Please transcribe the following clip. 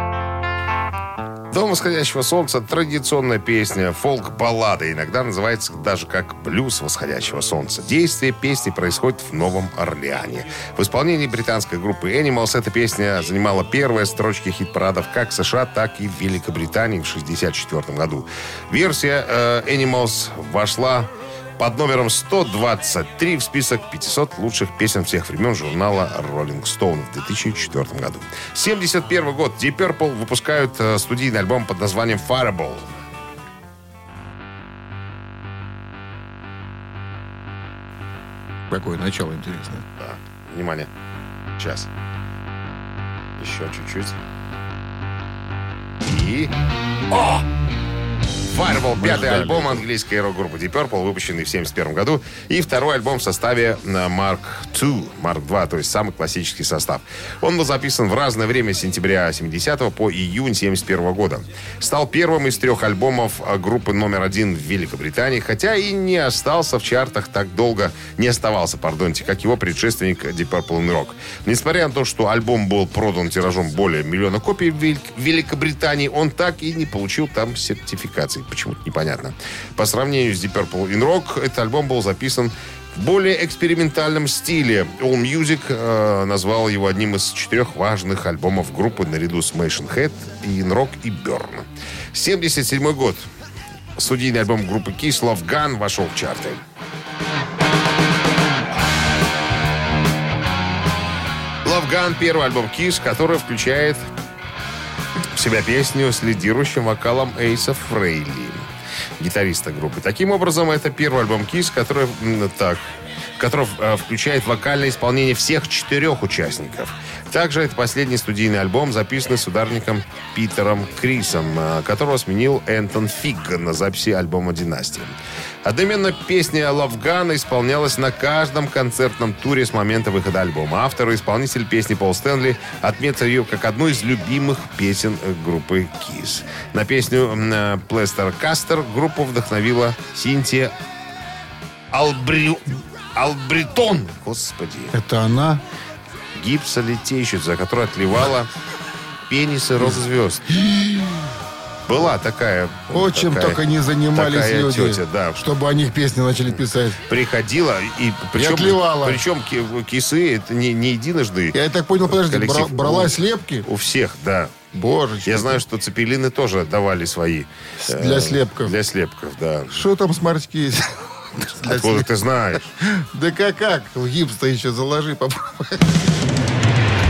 Дом восходящего солнца традиционная песня, фолк-баллада, иногда называется даже как блюз восходящего солнца. Действие песни происходит в Новом Орлеане. В исполнении британской группы Animals эта песня занимала первые строчки хит-парадов как в США, так и в Великобритании в 1964 году. Версия э, Animals вошла под номером 123 в список 500 лучших песен всех времен журнала Rolling Stone в 2004 году. 71 год Deep Purple выпускают э, студийный альбом под названием Fireball. Какое начало интересное. Да, внимание. Сейчас. Еще чуть-чуть. И... О! Fireball, пятый ждали. альбом английской рок-группы Deep Purple, выпущенный в 71 году. И второй альбом в составе э, Mark II, Mark II, то есть самый классический состав. Он был записан в разное время с сентября 70 по июнь 71 года. Стал первым из трех альбомов э, группы номер один в Великобритании, хотя и не остался в чартах так долго, не оставался, пардонте, как его предшественник Deep Purple in Rock. Несмотря на то, что альбом был продан тиражом более миллиона копий в Велик- Великобритании, он так и не получил там сертификации. Почему-то непонятно. По сравнению с Deep Purple in Rock, этот альбом был записан в более экспериментальном стиле. All Music э, назвал его одним из четырех важных альбомов группы наряду с Mation Head, In Rock и Burn. 77 год. Студийный альбом группы Kiss Love Gun вошел в чарты. Love Gun — первый альбом Kiss, который включает в себя песню с лидирующим вокалом Эйса Фрейли, гитариста группы. Таким образом, это первый альбом Kiss, который, м, так, который э, включает вокальное исполнение всех четырех участников. Также это последний студийный альбом, записанный с ударником Питером Крисом, э, которого сменил Энтон Фиг на записи альбома «Династия». Одновременно песня «Love Gun» исполнялась на каждом концертном туре с момента выхода альбома. Автор и исполнитель песни Пол Стэнли отметил ее как одну из любимых песен э, группы Kiss. На песню «Плестер Кастер» группу вдохновила Синтия Албри... Албритон. Господи. Это она гипсолитейщица, которая отливала пенисы рок-звезд. Была такая. О, чем такая- только не занимались такая люди, тетя, да. чтобы о них песни начали писать. Приходила и причем, отливала. причем ки- кисы это не, не единожды. Я так понял, подожди, бра- Коллектив. брала слепки? У всех, да. Боже, Я знаю, что цепелины тоже давали свои. э, Для слепков. Для слепков, да. что там сморчки есть? Для Откуда ты знаешь? Да как, как? Гипс-то еще заложи, попробуй.